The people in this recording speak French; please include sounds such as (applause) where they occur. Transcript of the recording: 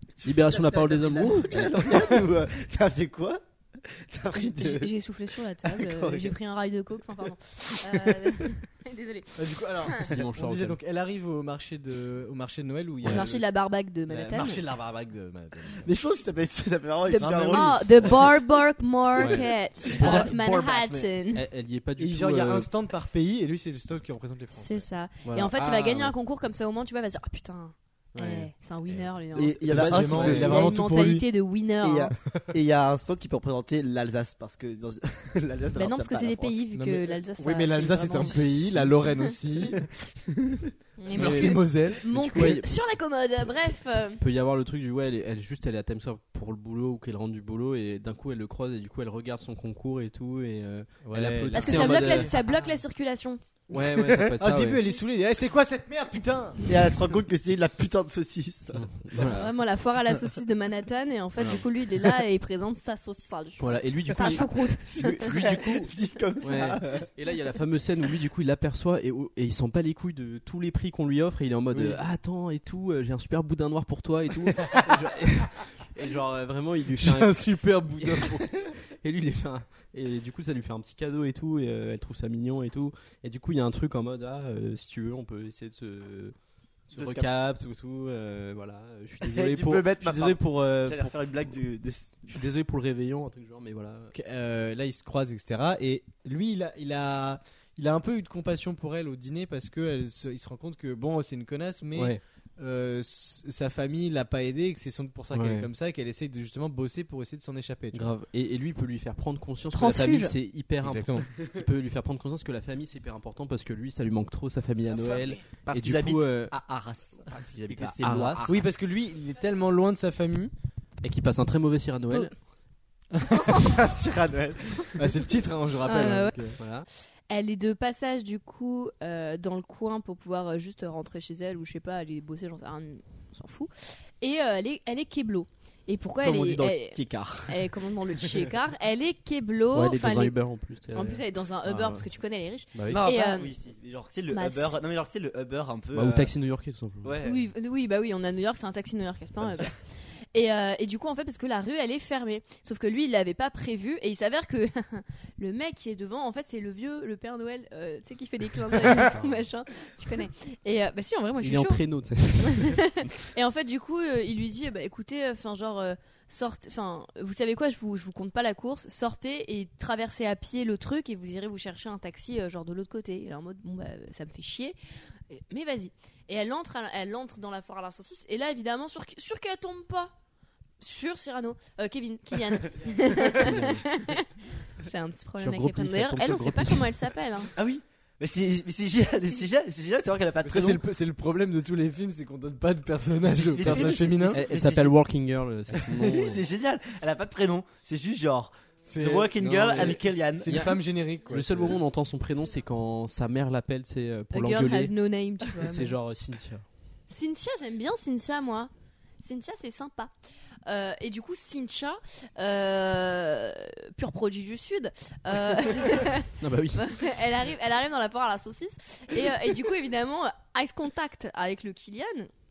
Libération de la parole des hommes. Ouh, Quelle enquête, ou, euh, T'as fait quoi T'as pris de- J'ai j'ai soufflé sur la table, euh, D'accord, ok. j'ai pris un rail de coke, enfin pardon. Euh, (laughs) Désolée. Bah, du coup, alors. c'est dimanche on soir. disait, ok. donc, elle arrive au marché de, au marché de Noël où il y a. Le marché de la barbac de le- le Manhattan. marché Bah, de la baraque de Manhattan. Mais je pense que ça peut être ça peut vraiment The- être super mais drôle. Ah, the Barbark Market of Barbark Manhattan. Elle, elle y est pas du Et tout. genre, il y a euh, un stand par pays et lui, c'est le stand qui représente les Français. (laughs) C'est ça. Voilà. Et en fait, il va Ah, gagner ouais. un concours comme ça au moins, tu vois, il va se dire Ah putain, eh, ouais. c'est un winner lui. hein. Et il y en a Bah, un qui vraiment, peut- il a Il vraiment une tout pour lui. mentalité de winner. Et il y a- hein. et il y a un stand qui peut représenter l'Alsace parce que dans... (laughs) Bah l'Alsace. non, n'appartient parce que pas à c'est la des France. pays, vu Non, que mais- l'Alsace. Oui, mais ça, l'Alsace est un vraiment- pays, la Lorraine aussi, Mais Meurthe parce et que Moselle. Mon tu vois, cul il- sur la commode, bref. euh, peut y avoir le truc du ouais, elle, est- elle juste elle est à Times Square pour le boulot ou qu'elle rentre du boulot et d'un coup elle le croise et du coup elle regarde son concours et tout et euh, Ouais, applaudit. la- Ah, Parce que C'est ça en bloque mode, la- euh, ça bloque la circulation. Ouais, ouais, ça peut être Au Ah, ça, début, ouais. elle est saoulée. Eh, c'est quoi cette merde, putain Et elle se rend compte que c'est de la putain de saucisse. Voilà. Vraiment la foire à la saucisse de Manhattan et en fait Voilà. du coup lui il est là et il présente sa saucisse sale. Voilà, et lui, du coup, Sa il- choucroute. lui, du coup, Dit comme (laughs) ça. Ouais. Et là, il y a la fameuse scène où lui, du coup, il aperçoit et, et il sent pas les couilles de tous les prix qu'on lui offre. Et il est en mode Oui. euh, Ah, Attends et tout, euh, j'ai un super boudin noir pour toi (laughs) et tout. et, genre, et- et genre, euh, vraiment, il lui fait un. super boudin pour- et lui, il lui fait un- Et du coup, ça lui fait un petit cadeau et tout. Et euh, elle trouve ça mignon et tout. Et du coup, il y a un truc en mode Ah, euh, si tu veux, on peut essayer de se. Se De se recapte ou tout, euh, voilà. (laughs) Je suis désolé Tu pour. peux mettre je suis ma désolé femme. pour, euh, J'allais pour- refaire une blague de. de- je suis désolé pour le réveillon, un truc du genre, mais voilà. Donc, euh, là, ils se croisent, etc. Et lui, il a, il a, il a un peu eu de compassion pour elle au dîner parce que elle se- il se rend compte que bon, c'est une connasse, mais Ouais. euh, s- sa famille l'a pas aidée, et que c'est sans doute pour ça qu'elle Ouais. est comme ça, et qu'elle essaye de justement bosser pour essayer de s'en échapper. tu vois. Grave. Et, et lui il peut lui faire prendre conscience que la Transfuge. famille c'est hyper important. Exactement. (laughs) Il peut lui faire prendre conscience que la famille c'est hyper important parce que lui ça lui manque trop sa famille à Noël. Parce et du qu'ils habitent coup, euh, à Arras. Parce qu'ils habitent que à c'est Arras. loin. oui, parce que lui, il est tellement loin de sa (laughs) famille. et qui passe un très mauvais cire à Noël. Ah, C'est à Noël. (laughs) Bah, c'est le titre, hein, je rappelle. Ah, hein, ouais. donc, euh, Voilà. Elle est de passage du coup euh, dans le coin pour pouvoir euh, juste rentrer chez elle ou je sais pas aller bosser, j'en sais rien, on s'en fout. Et euh, elle est elle est keblo. Et pourquoi Comme elle on est dit dans elle- le petit car. elle est comment dans (laughs) le Chekar Elle est keblo. Ouais, elle est enfin, dans un elle est- Uber en plus. En plus elle est dans un Uber Ah, ouais. parce que tu connais elle est riche. Bah oui. Non, Et, bah, euh, oui, si. Genre, c'est le Mads. Uber. Non, mais genre, c'est le Uber un peu. Bah, ou euh, taxi new-yorkais tout simplement. Ouais. Oui, oui, bah oui, on est à New York, c'est un taxi New York, c'est pas (laughs) un Uber. Et, euh, et du coup, en fait, parce que la rue, elle est fermée. Sauf que lui, il l'avait pas prévu. Et il s'avère que (laughs) le mec qui est devant, en fait, c'est le vieux, le Père Noël, euh, tu sais, qui fait des clins (laughs) d'œil et tout, machin. Tu connais. Et euh, bah si, en vrai, moi, je il suis est en chaud. traîneau, (laughs) tu sais. Et en fait, du coup, euh, il lui dit, eh bah écoutez, enfin, genre, euh, sortez, enfin, vous savez quoi, je vous, je vous compte pas la course, sortez et traversez à pied le truc et vous irez vous chercher un taxi, euh, genre de l'autre côté. Et là, en mode, bon, bah, ça me fait chier, Et- mais vas-y. Et elle entre, à la- elle entre dans la foire à la saucisse, et là, évidemment, sûr, que- sûr qu'elle tombe pas. Sur Cyrano, Euh, Kevin, Kylian. (laughs) J'ai un petit problème Sur avec gros les prénoms. pif, elle D'ailleurs, tombe elle, sur on gros sait pas pif. comment elle s'appelle. hein. Ah oui. Mais c'est mais c'est génial. C'est génial, c'est génial de savoir qu'elle a pas de mais ça, prénom. c'est le, c'est le problème de tous les films, c'est qu'on donne pas de personnage Mais au c'est- personnage féminin. Elle, elle Mais c'est s'appelle gé- Working Girl, euh, c'est son nom. Oui, c'est génial. Elle a pas de prénom. C'est juste genre. C'est The Walking non, Girl mais- avec Kellyanne. c'est une femme générique. quoi. Le seul C'est- moment où on entend son prénom, c'est quand sa mère l'appelle, c'est euh, pour A girl l'engueuler. has no name, tu vois. C'est mais- genre euh, Cynthia. Cynthia, j'aime bien Cynthia, moi. Cynthia, c'est sympa. Euh, et du coup, Cynthia, euh, pur produit du Sud, euh, (laughs) (laughs) Ah, Non, bah oui. elle, arrive, elle arrive dans la foire à la saucisse. Et, euh, et du coup, évidemment, euh, ice contact avec le Kylian.